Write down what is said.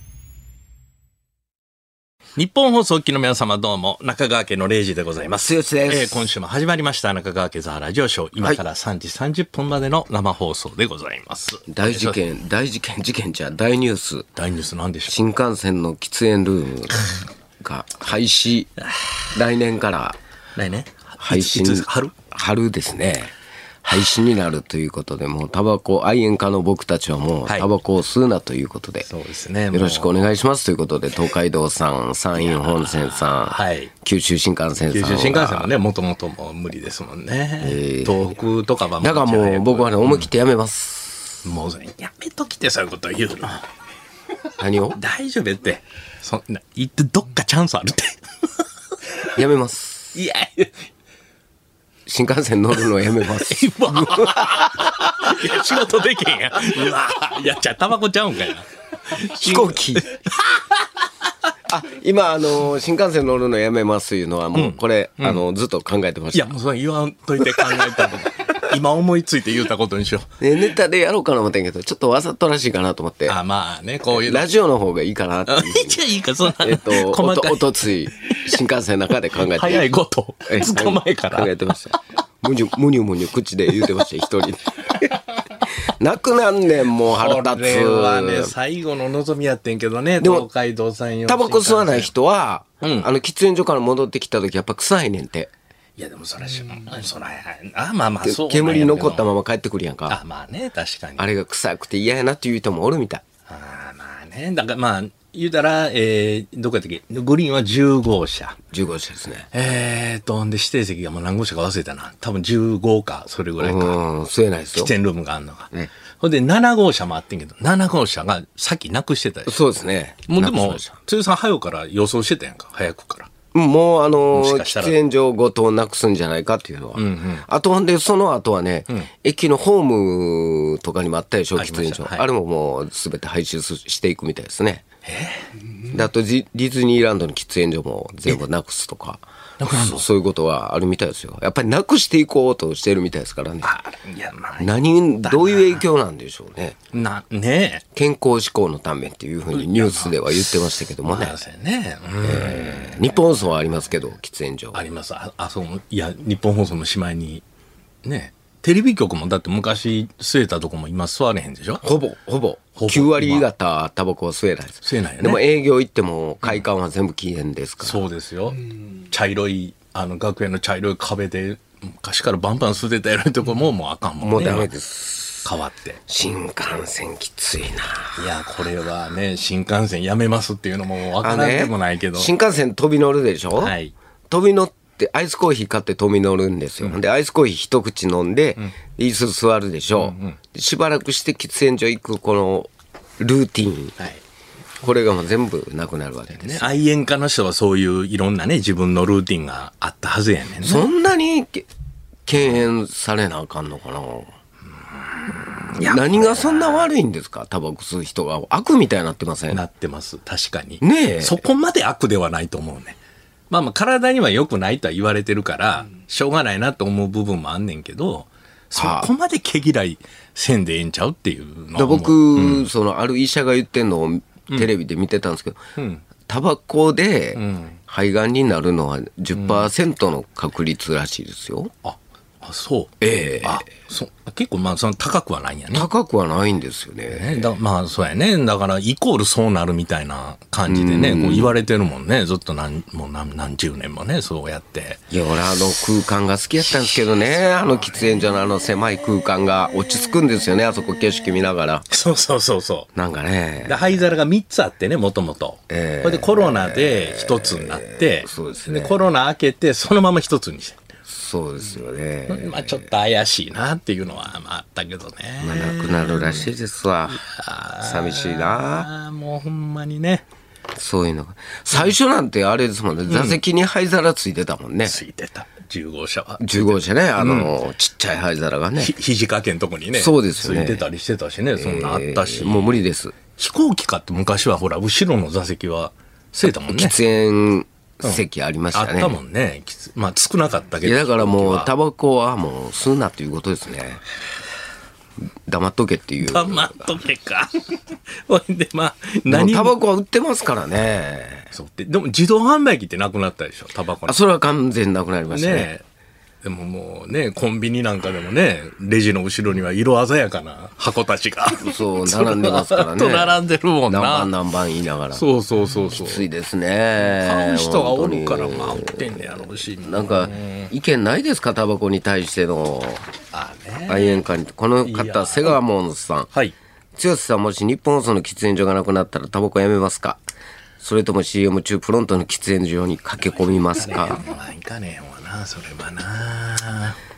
日本放送機の皆様どうも、中川家の0時でございます。剛ですえー今週も始まりました、中川家ザーラジオショー。今から3時30分までの生放送でございます。大事件、大事件、事件じゃ、大ニュース。大ニュースなんでしょ新幹線の喫煙ルームが廃止。来年からう来年配信いついつですか春春ですね。廃止になるということで、もうタバコ、愛煙家の僕たちはもうはいタバコを吸うなということで、そうですね。よろしくおね。願いしますということで、東海道さん、山陰本線さん、はい九州新幹線さ九んは。州新幹線もね、もともともう無理ですもんね。東北とかはだからもう僕はね、思い切ってやめます。もうやめときてそういうこと言うの。何を大丈夫って。そんな、言ってどっかチャンスあるっやめます。て。いや、いや新幹線乗るのやめます。うわいや仕事できへんやん。うわいやっちゃうタバコちゃうんかいな。飛行機。 あ今あの新幹線乗るのやめますいうのはもうこれ、あのずっと考えてまいしや、た。もうそれ言わんといて考えたこと。今思いついて言うたことにしよねネタでやろうかな思ってんけどちょっとわざとらしいかなと思ってう。あ、まあね、こういうの。ラジオの方がいいかなっていう ふうに。じゃあいいか、そんな。えっとお細とかいおとつい新幹線の中で考えて早いことええ捕まえから考えてました。むにゅむにゅむにゅ口で言うてました一人で。 なくなんねんもう腹これはね、立つ。最後の望みやってんけどね、でも東海道産用。タバコ吸わない。人は、うんあの喫煙所から戻ってきた時やっぱ臭いねんて。いや、でもそらし、そら、あ、まあまあ、でそうなんやけど。煙残ったまま帰ってくるやんかあ、まあね、確かに。あれが臭くて嫌やなっていう人もおるみたいあーまあね、だからまあ、言うたら、えー、どこやったっけ、グリーンは10号車。 15車ですねえーと、ほんで指定席がもう何号車か忘れたな。多分15か、それぐうらいか。ん吸えないです喫よ煙ルームがあるのが。ほんで、7号車もあってんけど、7号車がさっきなくしてたでしょ。そうですねもうでなくしもまし、通さん早うから予想してたやんか、早くから。たもうあのもしーかした喫ら煙所ごとなくすんじゃないかっていうのは、あとほんでその後はね、駅のホームとかにもあったでしょあ喫りました煙所、はいあれももう全て廃止すしていくみたいですねであとジディズニーランドの喫煙所も全部なくすとかそそういうことはあるみたいですよやっぱりなくしていこうとしてるみたいですからねあいや、まあ、何どういう影響なんでしょうねな、ね健康志向のためっていうふうにニュースでは言ってましたけどもえ。ねなんせね。うん日本放送はありますけど喫煙所あります。あ、あそう、いや、日本放送のしまいに、ねえテレビ局もだって昔据えたとこも今座れへんでしょほぼほぼほぼ9割方タバコは吸えないです吸えないよねでも営業行っても会館は全部禁煙ですからそうですよ。茶色い、あの、学園の茶色い壁で、昔からバンバン吸ってたやるとこももうあかんもんね。もうダメです変わって。新幹線きついないや、これはね、新幹線やめますっていうのももうわかあらんのでもないけど。新幹線飛び乗るでしょ、はい飛び乗ってアイスコーヒー買って飛び乗るんですよ、でアイスコーヒー一口飲んで、椅子座るでしょ、でしばらくして喫煙所行くこのルーティンはい。これがもう全部なくなるわけです、ね、愛煙家の人はそういういろんなね、自分のルーティンがあったはずやねんね。そんなにけ敬遠されなあかんのかな何がそんな悪いんですかタバコ吸う人が悪みたいになってませんなってます。確かに。ねえそこまで悪ではないと思うね。まあまあ、体には良くないとは言われてるから、しょうがないなと思う部分もあんねんけど、そこまで毛嫌いせんでええんちゃうっていうのだは思う僕、そのある医者が言ってんのをテレビで見てたんですけど、タバコで肺がんになるのは10%の確率らしいですよ。あ、あ、そう。ええあ、そう。結構まあ、その高くはないんやね。高くはないんですよね。ね、だまあそうやねだからイコールそうなるみたいな感じでねこう言われてるもんねずっと何もう何何十年もねそうやっていや、俺あの空間が好きやったんですけどね、あの喫煙所のあの狭い空間が落ち着くんですよね、あそこ景色見ながら。そうそうそうそなんかね。で灰皿が3つあってねもともとこええれでコロナで1つになって、そうですねコロナ明けてそのまま1つにして、そうですよね。まあちょっと怪しいなっていうのはまああったけどね、まあ、なくなるらしいですわ。寂しいな。あーもうほんまにねそういうのが。最初なんてあれですもんね。座席に灰皿ついてたもんね。ついてた10号車は10号車ね。あの、ちっちゃい灰皿が ねひ。肘掛けんとこにねそうですよねついてたりしてたしねそんなあったし、えーもう無理です。飛行機かって昔はほら、後ろの座席は据えたもんね。喫煙席ありましあったね。たもんね。きつまあ少なかったけいど。やだからもう、飛行タバコはもう吸うなということですね。黙っとけっていう。黙っとけか。 ほいで、まあ、でも何タバコは売ってますからね。そうってでも自動販売機ってなくなったでしょ、タバコのあ、それは完全なくなりましたね。ねえでももうね、コンビニなんかでもね、レジの後ろには色鮮やかな箱た ちが。そう、並んでますか らね。ずらっと並んでるもんな何番何番言いながら。きそうそうそうそう。ついですね。買う人がおるから、本当にまあ、売ってんねやろうし。なんか、意見ないですかタバコに対してのあね。愛煙家に。このい方、やセガモンさん。はい。剛さんもし日本放送の喫煙所がなくなったらタバコやめますかそれとも CM 中プロントの喫煙所に駆け込みますかまあ、いかねえわな、それはな。